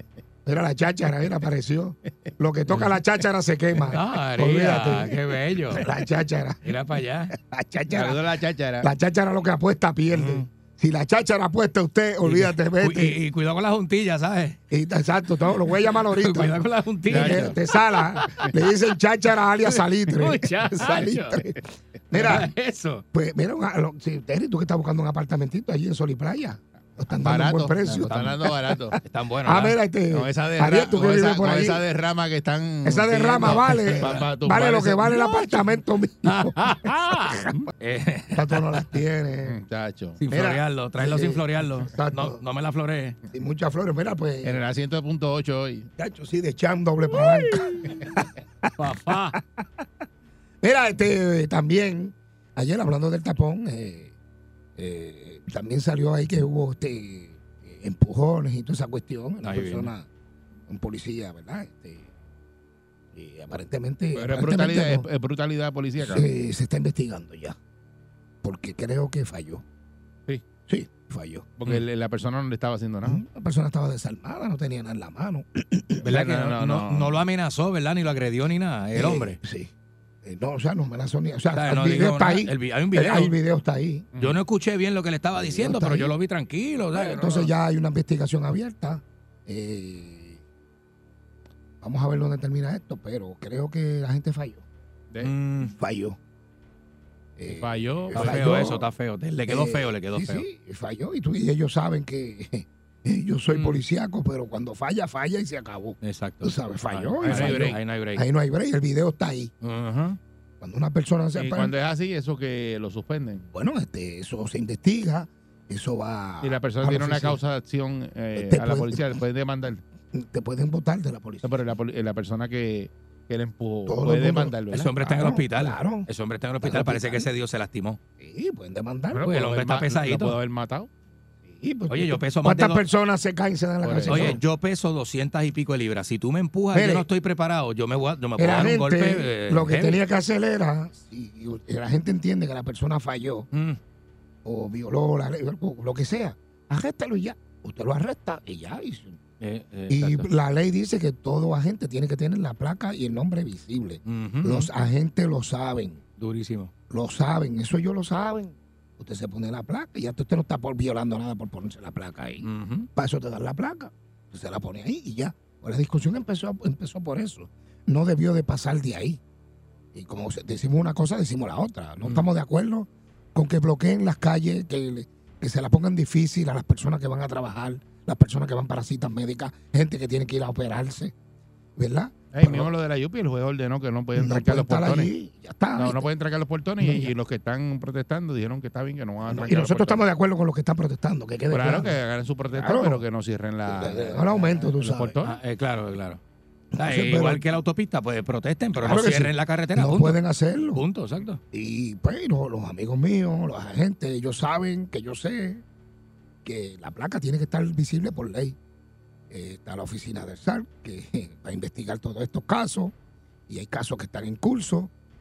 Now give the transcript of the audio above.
Era la cháchara, mira, apareció. Lo que toca la cháchara se quema. Ah, María, Olvídate. qué bello. La cháchara. Mira para allá. La cháchara. Saludos a la cháchara. La cháchara lo que apuesta pierde. Si la cháchara apuesta usted, olvídate, Cu- vete. Y, y cuidado con las juntillas, ¿sabes? Y- exacto, todo, lo voy a llamar Cuidado ahorita. con las juntillas. Eh, Te sala, le dicen cháchara alias salitre. Muchacho. salitre. Mira, eso. pues mira, un- lo- si, Terry, tú que estás buscando un apartamentito allí en Sol y Playa. Lo están dando a un Barato. buen precio. Están dando barato. Están buenos. Ah, ¿verdad? mira, este. Con esa Ariel, derrama, tú que con vives esa, por con allí. esa derrama que están. Esa derrama pidiendo vale. pa- pa tumbar vale lo ese- que vale el apartamento mío. Eh, Tato no las tiene. Muchacho. sin Mira, florearlo, traerlo sin eh, florearlo. No, exacto. no me la floreé. Y muchas flores. Mira, pues. En el asiento de punto 8 hoy. Chacho, sí, de cham doble palanca. Papá. Mira, este eh, también, ayer hablando del tapón, eh, eh, también salió ahí que hubo este eh, empujones y toda esa cuestión. Una Ahí persona, un policía, ¿verdad? Este, y aparentemente. Pero es aparentemente brutalidad, no. eh, es, es brutalidad policíaca. se, se está investigando ya. Porque creo que falló. Sí. Sí, falló. Porque el- la persona no le estaba haciendo nada. La persona estaba desarmada, no tenía nada en la mano. ¿Verdad que no, No, no, no- no. no lo amenazó, ¿verdad? Ni lo agredió ni nada. El Eh, hombre. Sí. Eh, No, o sea, no me la sonía. O sea, O sea, el no video digo está nada. ahí. El vi- hay un El- video. ahí el video está ahí. Yo no escuché bien lo que le estaba diciendo, está pero ahí. yo lo vi tranquilo. o sea, que no- Entonces no- ya hay una investigación abierta. Eh, vamos a ver dónde termina esto, pero creo que la gente falló. De- Mm, Falló. Eh, Falló. está Falló. feo eso, está feo. Le quedó eh, feo, le quedó sí, feo. Sí, falló. Y, tú, y ellos saben que yo soy Mm. policíaco, pero cuando falla, falla y se acabó. Exacto. Tú sabes, falló Ahí, y no hay falló. break. Ahí no hay break. Ahí no hay break, el video está ahí. Ujú. Cuando una persona se Y aprende, cuando es así, eso que lo suspenden. bueno, este, eso se investiga, eso va. Y la a persona la tiene una oficina. causa de acción eh, Te a la puede- policía, le pueden demandar. Te pueden votar de la policía. No, pero la, poli- la persona que, que le empujó Todo el puede mundo- demandarlo. Ese hombre está en el Claro, hospital. claro. Ese hombre está en el Está en hospital. el Parece que hospital. ese Dios se lastimó. Sí, pueden demandar. Bueno, pues el hombre está Lo pesadito. pudo haber matado. Sí, pues, Oye, yo peso más de ¿Cuántas dos- personas se caen y se dan la Por cabeza? eso. Oye, yo peso 200 y pico de libras. Si tú me empujas, Mire. yo no estoy preparado. Yo me voy a, yo me voy a la dar gente, un golpe. eh, lo que heavy. tenía que hacer era, si la gente entiende que la persona falló Mm, o violó la ley, o lo que sea, arréstalo y ya. Usted lo arresta y ya. Y, eh, eh, y exacto. la ley dice que todo agente tiene que tener la placa y el nombre visible. Mm, Ujú. Los agentes lo saben. Durísimo. Lo saben, eso ellos lo saben. Usted se pone la placa y ya usted no está por violando nada por ponerse la placa ahí. Ujú. Para eso te dan la placa. Tú se la pone ahí y ya. Pues la discusión empezó, empezó por eso. No debió de pasar de ahí. Y como se- decimos una cosa, decimos la otra. No Mm. estamos de acuerdo con que bloqueen las calles, que, le- que se la pongan difícil a las personas que van a trabajar, las personas que van para citas médicas, gente que tiene que ir a operarse, ¿verdad? Ahí Pero mismo lo de la Yupi, el juez ordenó que no pueden no trancar los pueden estar portones. allí, ya está. No, ¿viste? no pueden trancar los portones No, y, ya. y los que están protestando dijeron que está bien que no van a No, trancar y los nosotros estamos portones. de acuerdo con los que están protestando. Que quede Claro claro, que hagan su protesta, Claro. pero que no cierren la, No lo aumento, tú los sabes. portones. Ah, eh, claro, claro. O sea, Entonces, eh, pero- igual que la autopista, pues protesten, pero Claro no que sí. cierren la carretera. No punto. pueden hacerlo. Punto, exacto. Y pues lo- los amigos míos, los agentes, ellos saben que yo sé que la placa tiene que estar visible por ley. Eh, está la oficina del SAR que va a investigar todos estos casos y hay casos que están en curso